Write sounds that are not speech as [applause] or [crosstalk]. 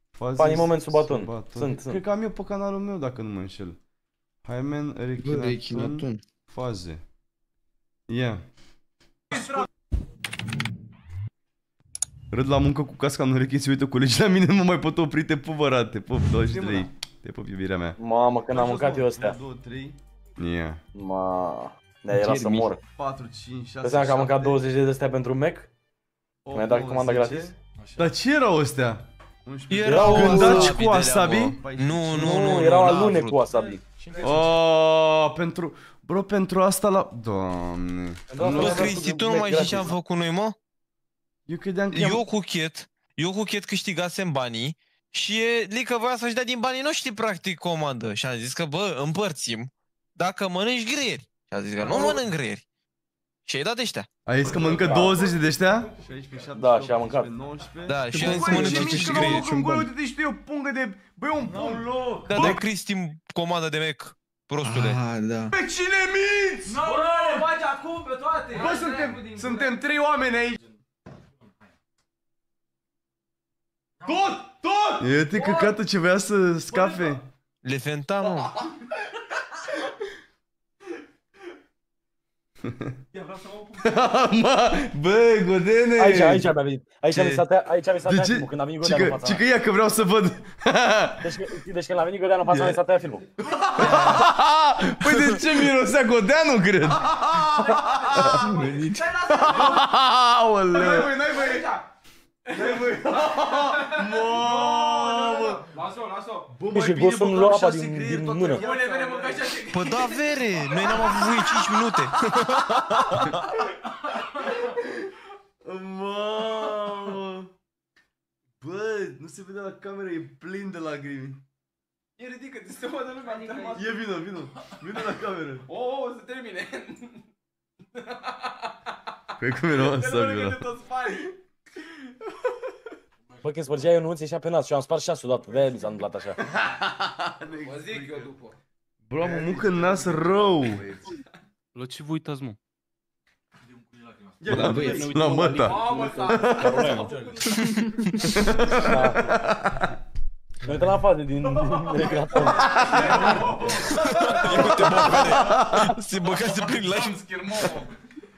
Faze Funny moment sub aton. aton. Sunt, sunt. Cred că am eu pe canalul meu, dacă nu mă înșel. Hymen, Bă, Rechinaton, Echinaton. faze. Ia. Râd la muncă cu casca în ureche și uite colegii la mine nu [laughs] mă mai pot opri, te pup, bărat, te pup, 23. Te pup, iubirea mea. Mamă, când am mâncat eu astea. 2, 3. Ia. Ma, ne era să Germi. mor. 4, 5, 6, Dă seama că am mâncat 20 de astea pentru Mac? Mi-ai dat comanda gratis? Dar ce erau astea? Erau Gândaci wasabi cu de alea, wasabi? bă. Nu, nu, nu, erau n-am alune vrut. cu wasabi. Oh, pentru... Bro, pentru asta la... Doamne. Pentru asta Bă, am dat Cristi, cu tu nu Mac mai știi ce am gratis. făcut noi, mă? Eu credeam că... am- Eu cu Chet, eu cu Chet câștigasem banii și e Lică voia să-și dea din banii noștri practic comandă și am zis că bă, împărțim dacă mănânci greieri. Și a zis că nu mănânc greieri. Și ai dat ăștia. Ai zis că mănâncă 20 de ăștia? Da, și am mâncat. Da, și Bă, am zis băi, să mănânci ce și mișto, greieri. mă, cum- bani. uite, știu eu, pungă de... Băi, un pun loc! Că de Cristi comandă de Mac, prostule. Ah, da. Pe cine minți? Nu, nu, le faci acum pe toate! Bă, suntem, suntem trei oameni aici! Tot! Tot! E te căcată ce voia să scape. Le fenta, mă. [laughs] Mă, bă, Godene! Aici, aici mi-a venit. Aici mi Ce? s-a tăiat, aici mi s-a De tăiat ce? filmul, când a venit Ce Godeanu în că, fața ce mea. că ia că vreau să văd. Deci, că- deci când a venit Godeanu în fața mea, mi s-a tăiat filmul. Păi de ce mirosea Godeanu, cred? Aoleu! N-ai voie aici! Mamă! Lasă-o, lasă-o! Bă, Și gostul îmi lua apa din, din mână. Bune, bine, mânca și Păi da, vere, noi n-am avut voie 5 minute. Mamă! Bă, nu se vede la cameră, e plin de lacrimi. E ridică-te, să vadă lumea E vino, vino, vino la cameră. Oh, să termine! Păi cum era mă, Te Sabina? rog de toți fanii! Bă, când spărgea eu nuț, ieșea pe nas și am spart șase odată. De-aia mi s-a întâmplat așa. Vă zic eu după. Bro, mă mucă în nas rău. La ce vă uitați, mă? Bă, băieți. La măta. Mamă, s-a... Ne uităm la faze din din recreator. Eu te bă, vere. Se băgase prin live.